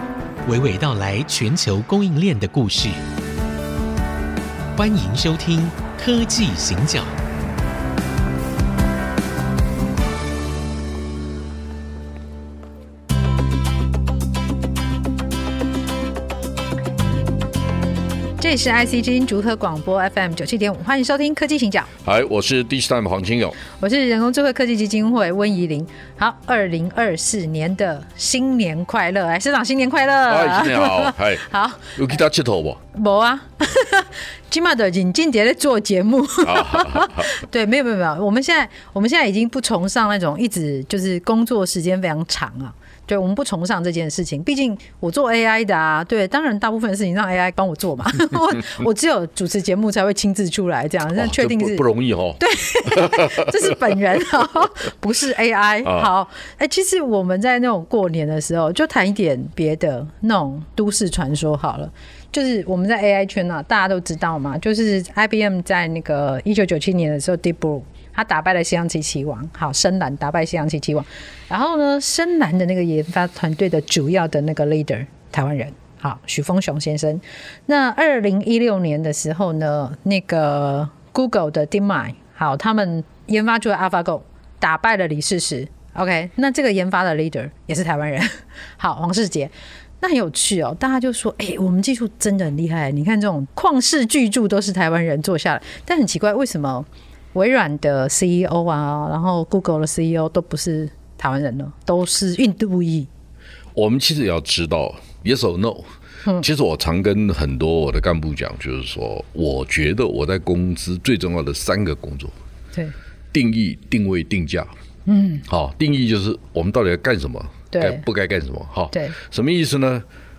娓娓道来全球供应链的故事。欢迎收听《科技行脚》。这里是 IC 之音竹科广播 FM 九七点五，欢迎收听科技行脚，嗨，我是 Digitime 黄清勇。我是人工智慧科技基金会温怡玲。好，二零二四年的新年快乐！哎，市长新年快乐！嗨，哎新年好！嗨， 好，有给他切头不？没啊， 今麦的尹静杰在做节目。 啊哈哈哈对，没有没有没有，我们现在我们现在已经不崇尚那种一直就是工作时间非常长啊。对，我们不崇尚这件事情，毕竟我做 AI 的啊，对，当然大部分的事情让 AI 帮我做嘛， 我我只有主持节目才会亲自出来这样，那哦确定这是不不容易哦。对， 这是本人哦，不是 AI。啊好，哎、其实我们在那种过年的时候，就谈一点别的那种都市传说好了。就是我们在 AI 圈啊，大家都知道嘛，就是 IBM 在那个一九九七年的时候，Deep Blue 他打败了西洋棋棋王，好，深蓝打败西洋棋棋王。然后呢，深蓝的那个研发团队的主要的那个 leader 台湾人，好，许峰雄先生。那二零一六年的时候呢，那个 Google 的 DeepMind，好，他们研发出了 AlphaGo，打败了李世石。OK，那这个研发的 leader 也是台湾人， 好，黄世杰。那很有趣哦，大家就说：“哎、我们技术真的很厉害。你看这种旷世巨著都是台湾人做下来，但很奇怪，为什么微软的 CEO 啊，然后 Google 的 CEO 都不是台湾人呢？都是印度裔。我们其实也要知道 yes or no。其实我常跟很多我的干部讲，就是说，我觉得我在公司最重要的三个工作：对定义、定位、定价。嗯，好，定义就是我们到底要干什么，对该不该干什么？哈，对，什么意思呢？